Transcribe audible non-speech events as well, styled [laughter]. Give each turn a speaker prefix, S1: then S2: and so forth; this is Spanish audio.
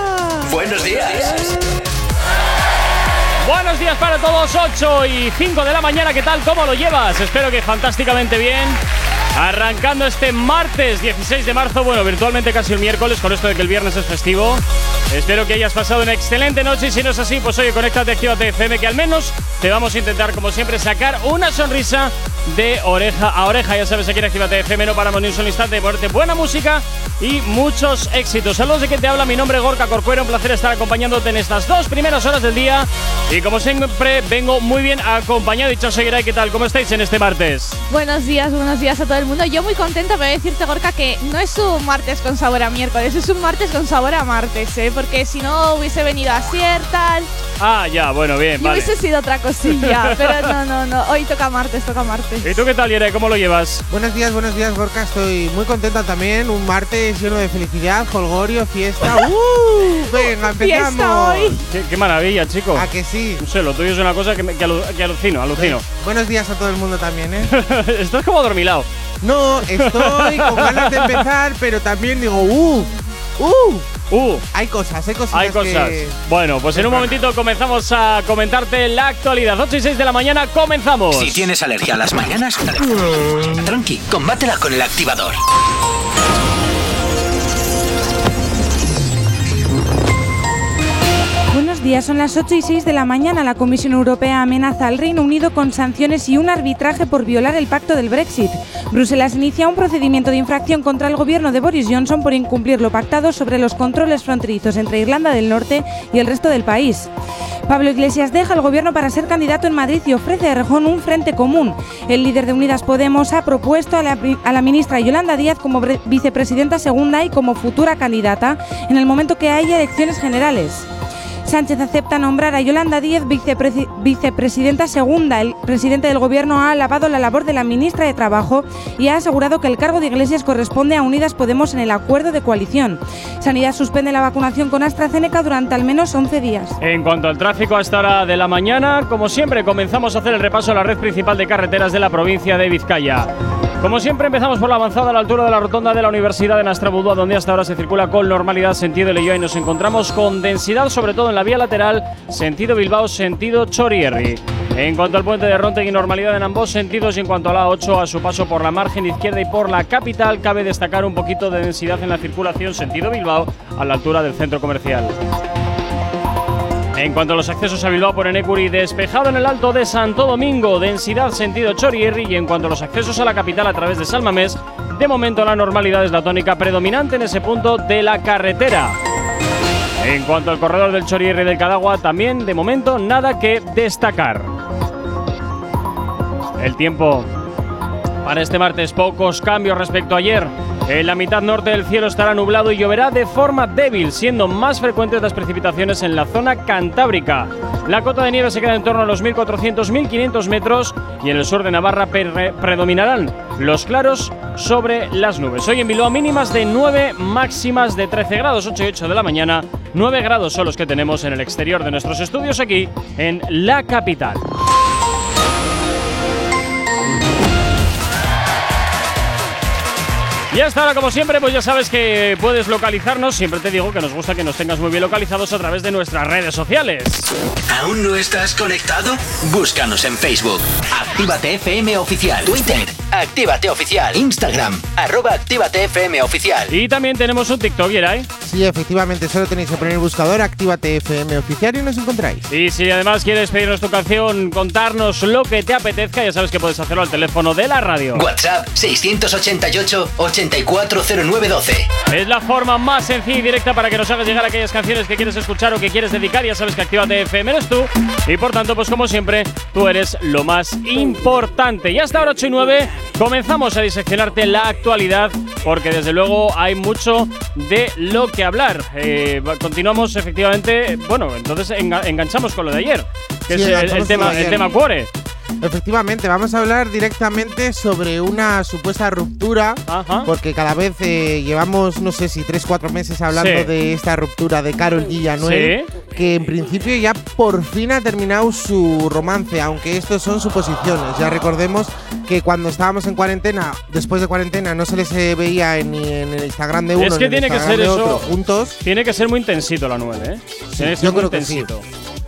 S1: Buenos días.
S2: Buenos días para todos, 8 y 5 de la mañana, ¿qué tal? ¿Cómo lo llevas? Espero que fantásticamente bien. Arrancando este martes 16 de marzo, bueno, virtualmente casi el miércoles, con esto de que el viernes es festivo. Espero que hayas pasado una excelente noche y si no es así, pues oye, conéctate, actívate FM, que al menos te vamos a intentar, como siempre, sacar una sonrisa de oreja a oreja. Ya sabes, aquí en Actívate FM no paramos ni un instante de ponerte buena música y muchos éxitos. Saludos de que te habla, mi nombre es Gorka Corcuero, un placer estar acompañándote en estas dos primeras horas del día. Y como siempre, vengo muy bien acompañado. Dicho seguirá, ¿qué tal? ¿Cómo estáis en este martes?
S3: Buenos días, buenos días a todo el mundo. Yo muy contenta, a decirte, Gorka, que no es un martes con sabor a miércoles, es un martes con sabor a martes, ¿eh? Porque si no hubiese venido a ser tal.
S2: Ah, ya, bueno, bien,
S3: y
S2: vale.
S3: hubiese sido otra cosilla, [laughs] pero no, no, no. Hoy toca martes, toca martes.
S2: ¿Y tú qué tal, Yere? ¿Cómo lo llevas?
S4: Buenos días, buenos días, Gorka. Estoy muy contenta también. Un martes lleno de felicidad, holgorio, fiesta. [laughs] ¡Uh! Venga, [laughs]
S3: Fiesta
S4: empezamos.
S3: hoy.
S2: Qué, qué maravilla, chico.
S4: ¿A que sí?
S2: No sé, lo tuyo es una cosa que, me- que alu- que alucino, alucino.
S4: Buenos días a todo el mundo también, ¿eh?
S2: Estás como dormilado.
S4: No, estoy con ganas de empezar, pero también digo, ¡uh! ¡uh!
S2: Uh,
S4: Hay cosas, hay cosas.
S2: hay cosas. Bueno, pues en un momentito comenzamos a comentarte la actualidad. 8 y 6 de la mañana, comenzamos.
S1: Si tienes alergia a las mañanas, tranqui, combátela con el activador.
S5: Días, son las 8 y 6 de la mañana. La Comisión Europea amenaza al Reino Unido con sanciones y un arbitraje por violar el pacto del Brexit. Bruselas inicia un procedimiento de infracción contra el gobierno de Boris Johnson por incumplir lo pactado sobre los controles fronterizos entre Irlanda del Norte y el resto del país. Pablo Iglesias deja el gobierno para ser candidato en Madrid y ofrece a Rejón un frente común. El líder de Unidas Podemos ha propuesto a la, a la ministra Yolanda Díaz como vicepresidenta segunda y como futura candidata en el momento que haya elecciones generales. Sánchez acepta nombrar a Yolanda Díez vicepresi- vicepresidenta segunda. El presidente del gobierno ha alabado la labor de la ministra de Trabajo y ha asegurado que el cargo de Iglesias corresponde a Unidas Podemos en el acuerdo de coalición. Sanidad suspende la vacunación con AstraZeneca durante al menos 11 días.
S2: En cuanto al tráfico a esta hora de la mañana, como siempre comenzamos a hacer el repaso a la red principal de carreteras de la provincia de Vizcaya. Como siempre empezamos por la avanzada a la altura de la rotonda de la Universidad de Nastrabudúa, donde hasta ahora se circula con normalidad sentido Leyoa y nos encontramos con densidad sobre todo en la vía lateral sentido Bilbao, sentido Chorierri. En cuanto al puente de Rontegui, normalidad en ambos sentidos y en cuanto a la 8 a su paso por la margen izquierda y por la capital, cabe destacar un poquito de densidad en la circulación sentido Bilbao a la altura del centro comercial. En cuanto a los accesos a Bilbao por Enecuri, despejado en el Alto de Santo Domingo, densidad sentido Chorierri y en cuanto a los accesos a la capital a través de Salmamés, de momento la normalidad es la tónica predominante en ese punto de la carretera. En cuanto al corredor del Chorierri del Cadagua, también de momento nada que destacar. El tiempo para este martes, pocos cambios respecto a ayer. En la mitad norte del cielo estará nublado y lloverá de forma débil, siendo más frecuentes las precipitaciones en la zona cantábrica. La cota de nieve se queda en torno a los 1.400-1.500 metros y en el sur de Navarra pre- predominarán los claros sobre las nubes. Hoy en Bilbao mínimas de 9, máximas de 13 grados, 8 y 8 de la mañana. 9 grados son los que tenemos en el exterior de nuestros estudios aquí en la capital. Y hasta ahora, como siempre, pues ya sabes que puedes localizarnos. Siempre te digo que nos gusta que nos tengas muy bien localizados a través de nuestras redes sociales.
S1: ¿Aún no estás conectado? Búscanos en Facebook. Actívate FM Oficial. Twitter. Actívate Oficial. Instagram. Arroba Actívate FM Oficial.
S2: Y también tenemos un TikTok, Yeray.
S4: Sí, efectivamente, solo tenéis que poner el buscador, actívate FM oficial y nos encontráis.
S2: Y si además quieres pedirnos tu canción, contarnos lo que te apetezca, ya sabes que puedes hacerlo al teléfono de la radio.
S1: WhatsApp 688-840912.
S2: Es la forma más sencilla y directa para que nos hagas llegar aquellas canciones que quieres escuchar o que quieres dedicar. Ya sabes que Actívate FM eres tú. Y por tanto, pues como siempre, tú eres lo más importante. Y hasta ahora 8 y 9 comenzamos a diseccionarte la actualidad porque desde luego hay mucho de lo que hablar. Eh, continuamos efectivamente, bueno, entonces enga- enganchamos con lo de ayer, que
S4: Sí,
S2: es el- el, tema, el tema cuore.
S4: Efectivamente, vamos a hablar directamente sobre una supuesta ruptura,
S2: Ajá.
S4: porque cada vez eh, llevamos, no sé si tres, cuatro meses hablando
S2: Sí.
S4: de esta ruptura de Carol y Anuel, que en principio ya por fin ha terminado su romance, aunque esto son suposiciones. Ya recordemos que cuando estábamos en cuarentena, después de cuarentena, no se les eh, veía ni en el Instagram de uno
S2: Es que
S4: ni en el
S2: tiene que
S4: Instagram
S2: ser
S4: de
S2: eso.
S4: otro juntos.
S2: Tiene que ser muy intensito la 9, ¿eh? Tiene que ser
S4: yo
S2: muy
S4: creo que sí.
S2: intensito.